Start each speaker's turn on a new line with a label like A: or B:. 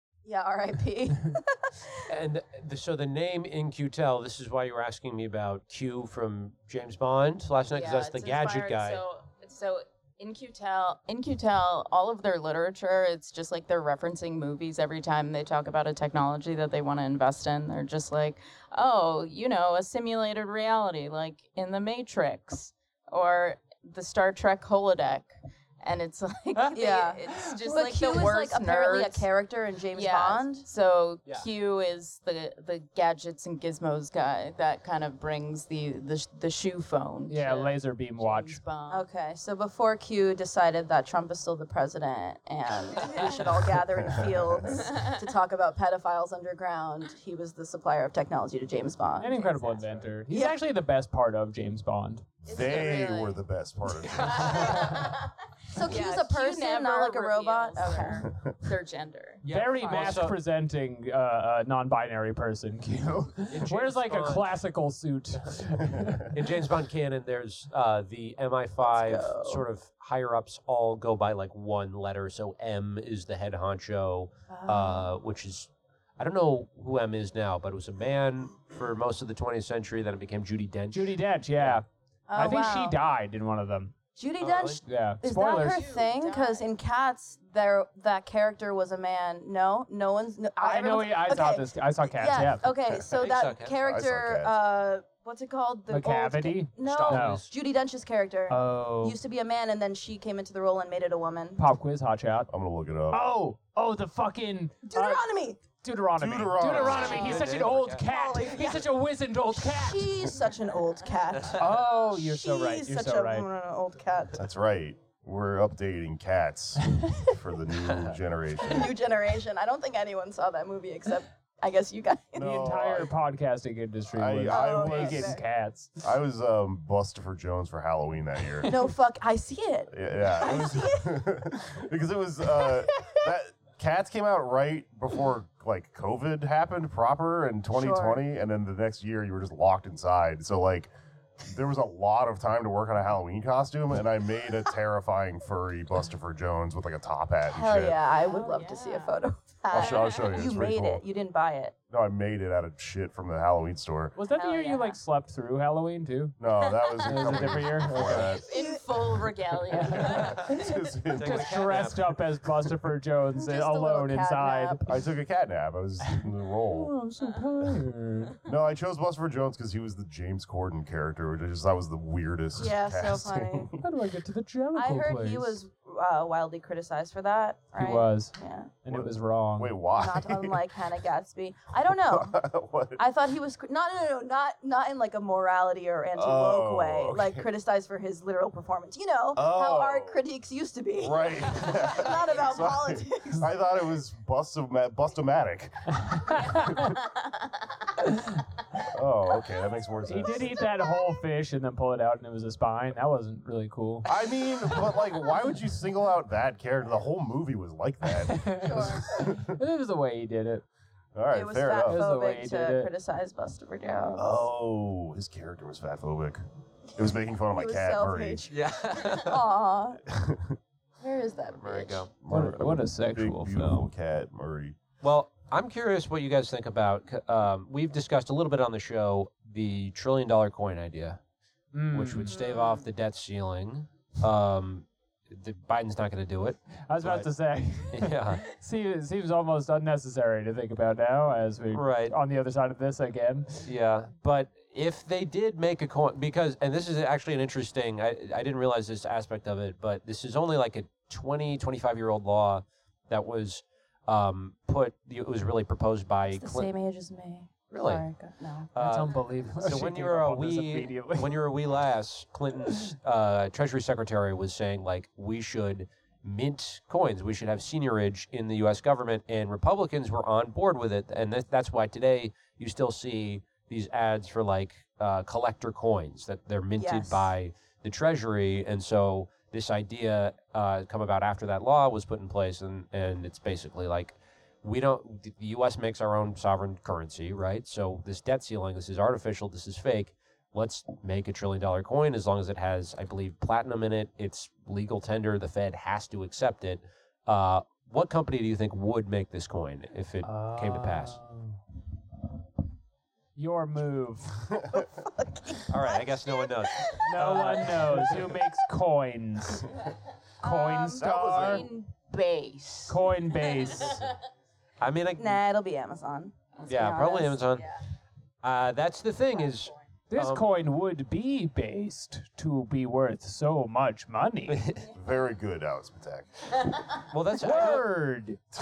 A: Yeah, R.I.P.
B: And the, so the name in Qtel, this is why you were asking me about Q from James Bond last night, because
C: Yeah,
B: that's the
C: it's
B: gadget
C: inspired-
B: guy.
C: So, so in Qtel, in Qtel, all of their literature, it's just like they're referencing movies every time they talk about a technology that they want to invest in. They're just like, oh, you know, a simulated reality, like in The Matrix or the Star Trek holodeck. And it's like, they-
A: Yeah.
C: it's just
A: but
C: like
A: Q
C: the
A: is like
C: worst
A: apparently a
C: nerds.
A: character in James
C: Yeah,
A: Bond.
C: So
B: Yeah.
C: Q is the the gadgets and gizmos guy that kind of brings the the, sh- the shoe phone.
D: Yeah,
C: to
D: laser beam
C: James
D: watch.
C: Bond.
A: Okay, so before Q decided that Trump is still the president and we should all gather in fields to talk about pedophiles underground, he was the supplier of technology to James Bond.
D: An incredible inventor. He's
A: Yeah.
D: actually the best part of James Bond.
E: They were the best part of it.
A: So Q's
C: Yeah,
A: a
C: Q
A: person, not
C: never
A: like a robot.
C: reveals
A: Okay.
C: Their, their gender.
B: Yeah,
D: Very
B: fine.
D: mask
B: Also-
D: presenting uh, uh, non binary person, Q. Wears
B: James
D: like a
B: Bond.
D: classical suit.
B: In James Bond canon, there's uh, the MI5 sort of higher ups all go by like one letter. So M is the head honcho, uh, which is, I don't know who M is now, but it was a man for most of the 20th century. Then it became Judy Dench.
D: Judy Dench, yeah.
A: Oh,
D: I think
A: wow.
D: she died in one of them.
A: Judy
B: Oh,
A: Dench.
B: really?
D: Yeah.
A: Is
D: Spoilers.
A: that her thing? Because in Cats, there that character was a man. No, no one's. No,
D: I know.
A: everyone's-
D: I saw
A: okay.
D: this. I saw cats. Yeah.
A: Okay, so
B: I saw
A: that
B: Cats.
A: character,
E: Cats.
A: uh, what's it called? old ca-
D: Macavity?
A: no,
D: No.
B: Stalin is-
A: Judy Dench's character
D: Oh.
A: used to be a man, and then she came into the role and made it a woman.
D: Pop quiz, hot shot.
E: I'm gonna look it up.
D: Oh, oh, the fucking uh,
A: Deuteronomy.
D: Deuteronomy.
E: Deuteronomy.
B: Good
D: He's such an
B: name for
D: old
B: cat.
D: cat. He's such a wizened old cat.
A: She's such an old cat.
D: Oh, you're so right.
A: She's
D: You're
A: such
D: so
A: a,
D: right.
A: an old cat.
E: That's right. We're updating cats for the new generation.
A: New generation. I don't think anyone saw that movie except, I guess, you guys.
D: The
E: No,
D: entire
E: I-
D: podcasting industry
E: I-
D: was
E: I
A: Oh,
E: was-
D: naked cats.
E: I was um, Buster Jones for Halloween that year.
A: No, fuck, I see it.
E: Yeah, yeah, it was because it was uh, that Cats came out right before like COVID happened proper in 2020, and then the next year you were just locked inside. So like, there was a lot of time to work on a Halloween costume, and I made a terrifying furry Buster Jones with like a top hat and
A: Hell
E: shit.
A: yeah, I would
C: Oh,
A: love to see a
C: yeah.
A: photo. of
E: I'll
A: that.
E: show, I'll show you.
A: you
E: It's pretty
A: made
E: cool.
A: it. You didn't buy it.
E: No, I made it out of shit from the Halloween store.
D: Was that the
C: Hell
D: year
C: yeah.
D: you like slept through Halloween too?
E: No, that was a
D: That was a
E: couple
D: different year?
E: before
D: Okay.
C: In full regalia.
E: that. Just-
B: Just
D: Just dressed up as Bustopher Jones
A: Just a little
D: alone
A: cat
D: inside.
A: nap.
E: I took a cat nap. I was in the role.
D: Oh, I'm so tired.
E: No, I chose Buster Jones because he was the James Corden character, which I just thought was the weirdest.
A: Yeah, so
E: casting.
A: funny.
D: How do I get to the Jericho
A: I heard
D: place?
A: he was uh, wildly criticized for that.
D: He
A: Right?
D: was,
A: Yeah.
D: and it
E: What-
D: was wrong.
E: Wait, why?
A: Not unlike Hannah Gatsby. I don't know.
E: What?
A: I thought he was cri- not no, no no not not in like a morality or anti woke
E: Oh,
A: way like
E: okay.
A: criticized for his literal performance. You know how
E: Oh.
A: art critiques used to be.
E: Right.
A: not about
E: Sorry.
A: politics.
E: I thought it was Bustoma- Bustomatic. oh, okay, that makes more
D: He
E: sense.
D: did eat that whole fish and then pull it out, and it was a spine. That wasn't really cool.
E: I mean, but like, why would you single out that character? The whole movie was like that.
D: It was the way he did it.
E: All right,
A: it was
E: fair
A: fat
E: enough.
D: That's the way he
A: phobic
D: did
A: to
D: it.
A: criticize Buster Jones.
E: Oh, his character was fatphobic. It was making fun of Oh, my
A: He was
E: cat, Murray.
A: self-hatred.
B: Yeah.
A: Aw. Where is that
B: there we
A: bitch?
B: go.
D: What a- what a
E: Big,
D: sexual
E: beautiful
D: film.
E: cat, Murray.
B: Well, I'm curious what you guys think about. c- Um, we've discussed a little bit on the show the trillion dollar coin idea, which
D: Mm.
B: would stave off the debt ceiling. Um, the, Biden's not going to do it.
D: I was about
B: but-
D: to say.
B: Yeah.
D: See, it seems almost unnecessary to think about now, as we
B: Right.
D: on the other side of this again.
B: Yeah, but if they did make a coin, because and this is actually an interesting, I, I didn't realize this aspect of it, but this is only like a 20, 25 year old law that was um, put. It was really proposed by
A: It's the
B: Clin-
A: same age as me.
B: Really?
A: Sorry, go- no.
D: That's
B: uh,
D: unbelievable.
B: So
D: She
B: when you
D: gave
B: were
D: up
B: a
D: on this
B: wee,
D: immediately.
B: when you were a wee lass, Clinton's uh, Treasury Secretary was saying like we should mint coins. We should have seniorage in the U.S. government, and Republicans were on board with it, and that, that's why today you still see these ads for like uh, collector coins that they're minted
A: Yes.
B: by the Treasury, and so this idea uh, come about after that law was put in place, and and it's basically like we don't. The U.S. makes our own sovereign currency, right? So this debt ceiling, this is artificial, this is fake. Let's make a trillion dollar coin as long as it has, I believe, platinum in it. It's legal tender. The Fed has to accept it. Uh, what company do you think would make this coin if it came to pass?
D: Oh. Your move.
B: All right, I guess no one knows.
D: No
A: Uh,
D: one knows who makes coins.
A: Um,
D: Coinstar,
C: Coin base.
D: Coinbase.
B: I mean, I,
A: Nah, it'll be Amazon. let's be
B: yeah, probably
A: honest.
B: Amazon. Uh, that's the thing is,
D: This
B: Um,
D: coin would be based to be worth so much money.
E: Very good, Alex Patak.
B: well, that's
D: Word.